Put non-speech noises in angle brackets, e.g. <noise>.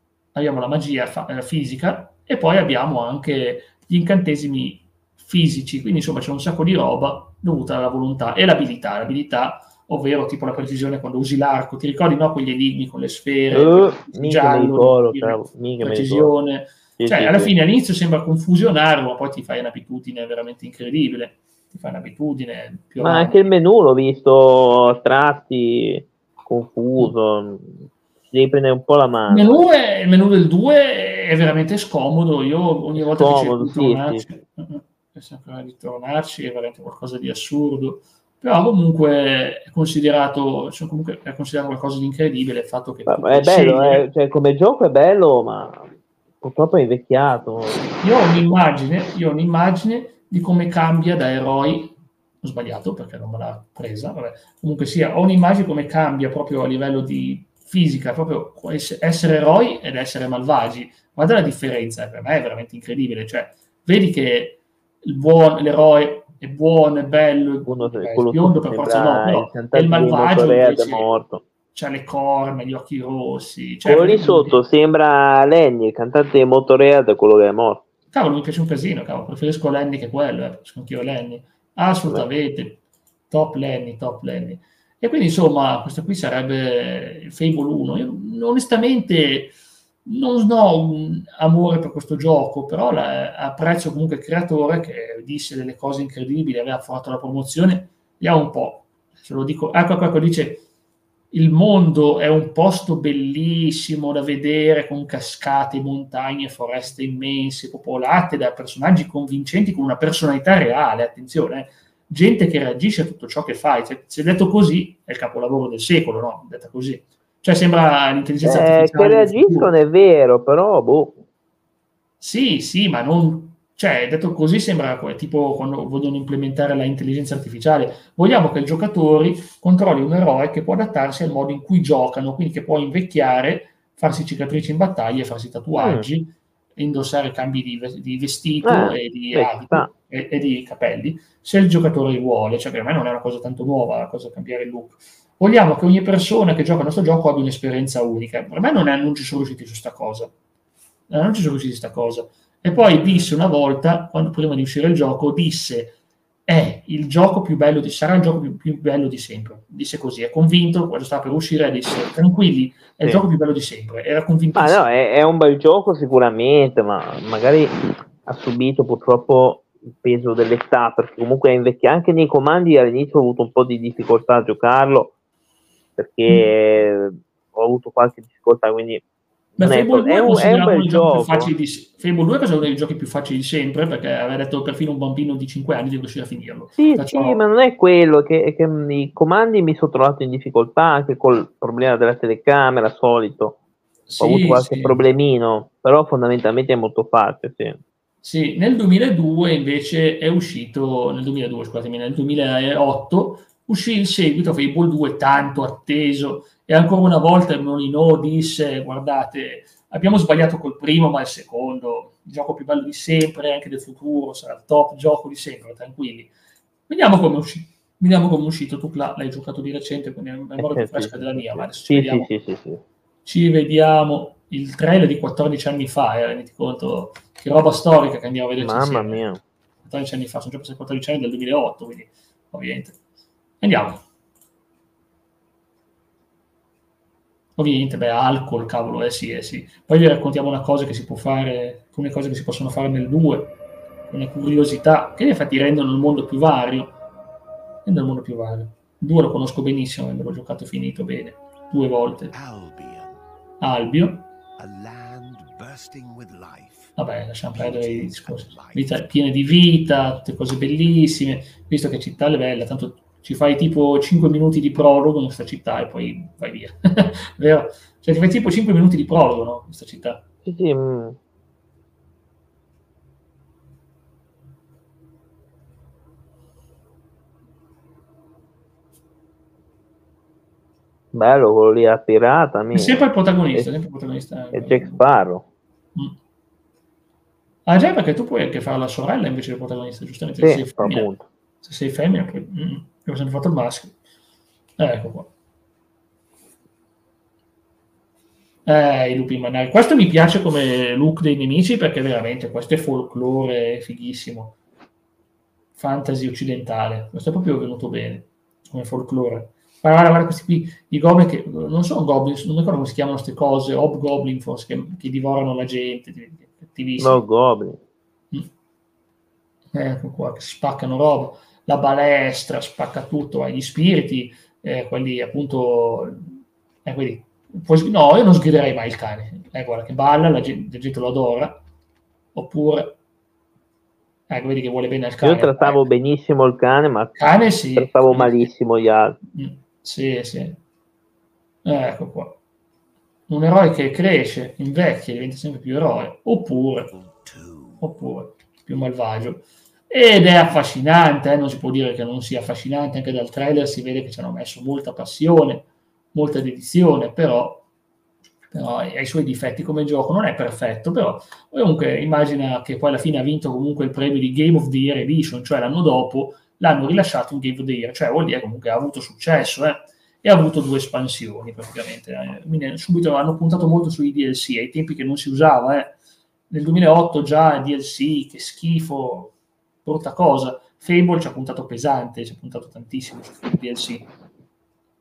abbiamo la magia fa- eh, fisica e poi abbiamo anche gli incantesimi fisici, quindi insomma c'è un sacco di roba dovuta alla volontà e l'abilità, l'abilità ovvero tipo la precisione quando usi l'arco, ti ricordi no quegli enigmi con le sfere, Uh, il giallo, ricordo, il- me ricordo. precisione, Sì, cioè sì, alla sì. fine all'inizio sembra confusionario, ma poi ti fai un'abitudine veramente incredibile, ti fai un'abitudine più Ma anche il menu l'ho visto a tratti, confuso. Ci devi prendere un po' la Il mano. menù, è- il menù del 2 è veramente scomodo. Io ogni volta Scomodo, che sì, cerco di tornarci, uh-uh, è sempre di tornarci, è veramente qualcosa di assurdo. Però comunque è considerato, cioè, comunque è considerato qualcosa di incredibile il fatto che è bello, eh, cioè, come gioco è bello, ma purtroppo è invecchiato. Io ho un'immagine, io ho un'immagine di come cambia da eroi. Ho sbagliato perché non me l'ha presa. Vabbè. Comunque sia, ho un'immagine come cambia proprio a livello di fisica, proprio ess- essere eroi ed essere malvagi. Guarda la differenza, per me è veramente incredibile. Cioè, vedi che il buon, l'eroe è buono, è bello, è quello biondo per forza no, però il è malvagio Motorhead invece morto. ha le corna, gli occhi rossi. Cioè, Quello lì sotto sembra Lenny, il cantante di Motorhead, quello che è morto. Cavolo, mi piace un casino, cavolo. Preferisco Lenny che quello, eh. preferisco anch'io Lenny. Assolutamente. Top Lenny, top Lenny. E quindi, insomma, questo qui sarebbe Fable 1. Io onestamente non ho un amore per questo gioco, però la- apprezzo comunque il creatore che disse delle cose incredibili, aveva fatto la promozione, vediamo un po'. Se lo dico, ecco qua, qua dice il mondo è un posto bellissimo da vedere con cascate, montagne, foreste immense, popolate da personaggi convincenti con una personalità reale, attenzione, eh. Gente che reagisce a tutto ciò che fai. Cioè, se detto così, è il capolavoro del secolo, no? Detta così. Cioè sembra l'intelligenza Eh, che artificiale. futuro. reagiscono è vero, però boh. Sì, sì, ma non... Cioè, detto così sembra tipo quando vogliono implementare l'intelligenza artificiale. Vogliamo che i giocatori controlli un eroe che può adattarsi al modo in cui giocano, quindi che può invecchiare, farsi cicatrici in battaglia, farsi tatuaggi, indossare cambi di, di vestito Ah, e di abito e, e di capelli, se il giocatore vuole. Cioè, per me non è una cosa tanto nuova, la cosa cambiare il look. Vogliamo che ogni persona che gioca al nostro gioco abbia un'esperienza unica. Per me non, è, non ci sono riusciti su sta cosa. Eh, non ci sono riusciti su sta cosa. E poi disse una volta, quando prima di uscire il gioco, disse è il gioco più bello di, sarà il gioco più, più bello di sempre. Disse così, è convinto, quando stava per uscire, disse tranquilli, è il Sì. gioco più bello di sempre. Era Ma convintissimo. no, è, è un bel gioco sicuramente, ma magari ha subito purtroppo il peso dell'età, perché comunque è invecchiato. Anche nei comandi all'inizio ho avuto un po' di difficoltà a giocarlo, perché ho avuto qualche difficoltà, quindi Beh, Fable 2 è un- è un bel uno dei giochi più gioco. facili di Fable 2 è uno dei giochi più facili di sempre perché aveva detto perfino un bambino di 5 anni di riuscire a finirlo. Sì, Perciò- sì, ma non è quello, che, che mh, i comandi mi sono trovato in difficoltà anche col problema della telecamera solito. Sì, Ho avuto qualche sì. problemino, però fondamentalmente è molto facile, sì. Sì, nel 2002 invece è uscito, nel 2002 scusatemi, nel 2008 uscì il seguito Fable 2 tanto atteso e ancora una volta il Molino disse guardate abbiamo sbagliato col primo ma il secondo, il gioco più bello di sempre anche del futuro, sarà il top gioco di sempre, tranquilli. Vediamo come è uscito. Vediamo come è uscito, tu l'hai giocato di recente, quindi è una memoria più Eh, fresca sì, della mia, sì. ma adesso ci Sì, vediamo ci vediamo il trailer di 14 anni fa, eh, renditi conto che roba storica che andiamo a vedere Mamma mia. 14 anni fa, sono già passati 14 anni del 2008, quindi ovviamente. Andiamo. Ovviamente, beh, alcol, cavolo, eh sì, eh sì. Poi vi raccontiamo una cosa che si può fare, alcune cose che si possono fare nel 2, una curiosità, che in effetti rendono il mondo più vario. Rendono il mondo più vario. Il 2 lo conosco benissimo, l'ho giocato finito bene, due volte. Albion, Albio, a land bursting with life. vabbè, lasciamo perdere i discorsi. Vita piena di vita, tutte cose bellissime, visto che città è bella, tanto ci fai tipo 5 minuti di prologo in questa città e poi vai via. <laughs> Vero? Cioè ti fai tipo 5 minuti di prologo, no? In questa città. Sì, sì, mm. Bello quello lì a pirata, È sempre il protagonista, È- sempre il protagonista. È Jack Sparrow. Mm. Ah già, perché tu puoi anche fare la sorella invece del protagonista, giustamente. se Sì, sei femmina. Se sei femmina, poi... Mm, abbiamo sempre fatto il maschio. Eh, ecco qua. Eh, i lupi mannari. Questo mi piace come look dei nemici perché veramente questo è folklore fighissimo. Fantasy occidentale. Questo è proprio venuto bene come folklore. Guarda, guarda questi qui, i goblin che non sono goblin, non mi ricordo come si chiamano queste cose, hobgoblin forse, che, che divorano la gente, cattivissimi. No Goblin. Ecco qua, che spaccano roba. La balestra spacca tutto, eh, gli spiriti, eh, quelli appunto... Eh, quelli, puoi- no, io non sgriderei mai il cane. Eh, guarda che balla, la gente, la gente lo adora. Oppure... Ecco, vedi che vuole bene al cane. Io trattavo Eh, benissimo il cane, ma cane sì. trattavo malissimo gli altri. Mm, Sì, sì. Ecco qua. Un eroe che cresce, invecchia, diventa sempre più eroe. Oppure oppure più malvagio. Ed è affascinante, eh, non si può dire che non sia affascinante, anche dal trailer si vede che ci hanno messo molta passione, molta dedizione, però, però ha i suoi difetti come gioco, non è perfetto, però comunque immagina che poi alla fine ha vinto comunque il premio di Game of the Year Edition, cioè l'anno dopo l'hanno rilasciato in Game of the Year, cioè vuol dire comunque ha avuto successo, eh, e ha avuto due espansioni praticamente. eh. Quindi subito hanno puntato molto sui DLC, ai tempi che non si usava, eh nel 2008 già DLC, che schifo, brutta cosa. Fable ci ha puntato pesante, ci ha puntato tantissimo su DLC.